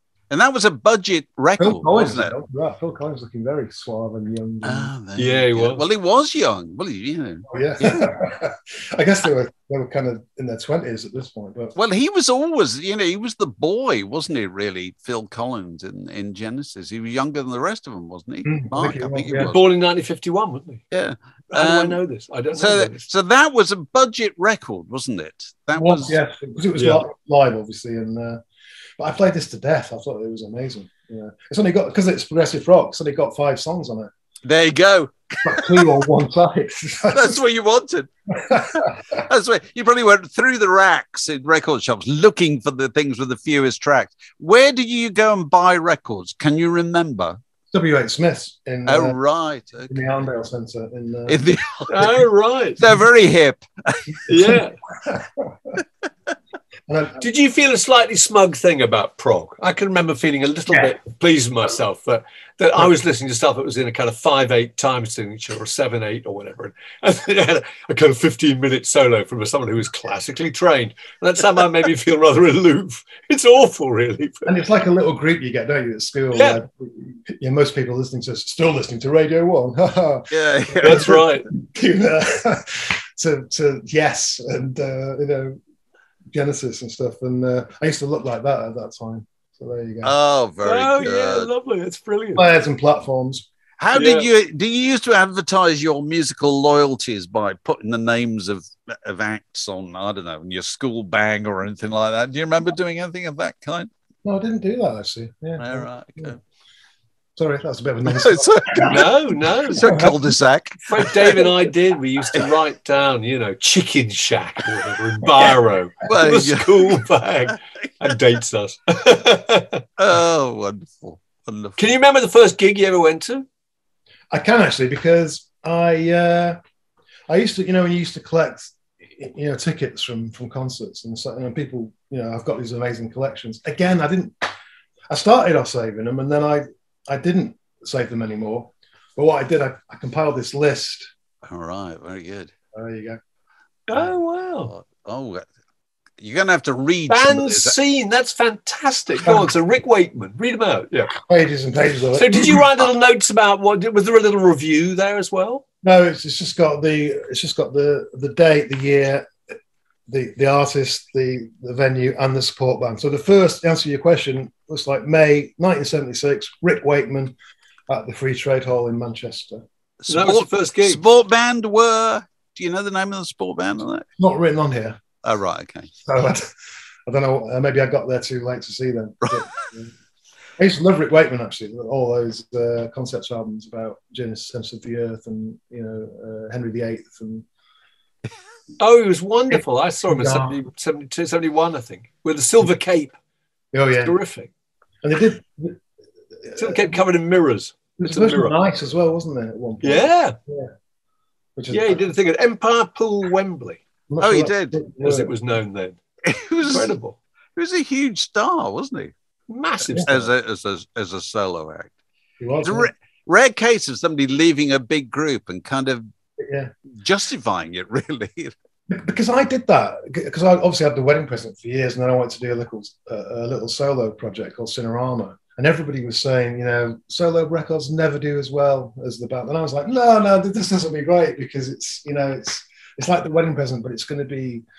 And that was a budget record, Phil Collins, wasn't it? right, Phil Collins looking very suave and young. and- Ah, there Yeah, he was. Well, he was young. Well, he, you know. oh, yeah. I guess they were they were kind of in their 20s at this point. But Well, he was always, you know, he was the boy, wasn't he? Really, Phil Collins in, in Genesis. He was younger than the rest of them, wasn't he? Mm, I Mark, think I he think was, he yeah. was. Born in 1951, wasn't he? Yeah. How do I Um, know this? I don't know So, this. so that was a budget record, wasn't it? That well, was. yes, because it was Yeah. live, obviously. And uh, but I played this to death. I thought it was amazing. Yeah, it's only got because it's progressive rock. It's only got five songs on it, There you go. but two on one side. That's what you wanted. That's what you probably went through the racks in record shops looking for the things with the fewest tracks. Where do you go and buy records? Can you remember? W.H. Smith's in, Oh, uh, right. in the Arndale Centre. In, uh, In the, oh, right. they're very hip. Yeah. and I- Did you feel a slightly smug thing about prog? I can remember feeling a little Yeah. bit pleased with myself that, that I was listening to stuff that was in a kind of five eight time signature or seven eight or whatever, and it had a, a kind of fifteen minute solo from someone who was classically trained, and that somehow made me feel rather aloof. It's awful, really. and it's like a little group you get, don't you, at school? Yeah. where, yeah, most people listening to still listening to Radio One. Yeah. yeah. That's right. you know, to to yes and uh, you know Genesis and stuff. And uh, I used to look like that at that time. So there you go. Oh, very oh good. yeah, lovely. That's brilliant. Players and platforms. How Yeah. did you do? You used to advertise your musical loyalties by putting the names of of acts on, I don't know, in your school bag or anything like that. Do you remember doing anything of that kind? No, I didn't do that actually. Yeah. All right. Okay. Sorry, that's a bit of a nonsense. it's a, No, no. it's a cul-de-sac. Frank Dave and I did. We used to write down, you know, chicken shack or whatever in Biro. Well, the yeah. school bag and dates us. Oh, wonderful, wonderful. Can you remember the first gig you ever went to? I can actually because I uh, I used to, you know, when you used to collect, you know, tickets from from concerts and so, and people, you know, I've got these amazing collections. Again, I didn't. I started off saving them, and then I I didn't save them anymore. But what I did, I, I compiled this list. All right, very good. There you go. Oh uh, wow. Oh, oh, you're going to have to read. some Band this. scene. That's fantastic. Go on. So Rick Wakeman, read them out. Yeah. Pages and pages of it. So did you write little notes about what? Was there a little review there as well? No, it's, it's just got the it's just got the the date, the year, the the artist, the the venue, and the support band. So the first answer to your question was like May 1976. Rick Wakeman at the Free Trade Hall in Manchester. So that was your first gig. Sport band were. Do you know the name of the sport band on that? Not written on here. Oh, right. Okay. So I, I don't know. Uh, maybe I got there too late to see them. But, uh, I used to love Rick Wakeman actually. All those uh, concept albums about Genesis, Centre of the Earth, and you know uh, Henry VIII, and Oh, he was wonderful. I saw him in Yeah. 70, 72, 71, I think, with the silver cape. Oh yeah, Terrific. and they did. Silver kept covered in mirrors. It was It's a supposed to be mirror. nice as well, wasn't there? At one point, Yeah. Which is, Yeah, he did a thing at Empire Pool Wembley, Oh, sure he did. as it was known then. It was, Incredible. he was a huge star, wasn't he? Massive Yeah. stuff. As a, as a, as a solo act. He was, It's a ra- rare case of somebody leaving a big group and kind of yeah. justifying it, really. Because I did that because I obviously had the wedding present for years, and then I wanted to do a little uh, a little solo project called Cinerama, and everybody was saying, you know, solo records never do as well as the band, and I was like, no, no, this doesn't be great because it's you know it's it's like the wedding present, but it's going to be,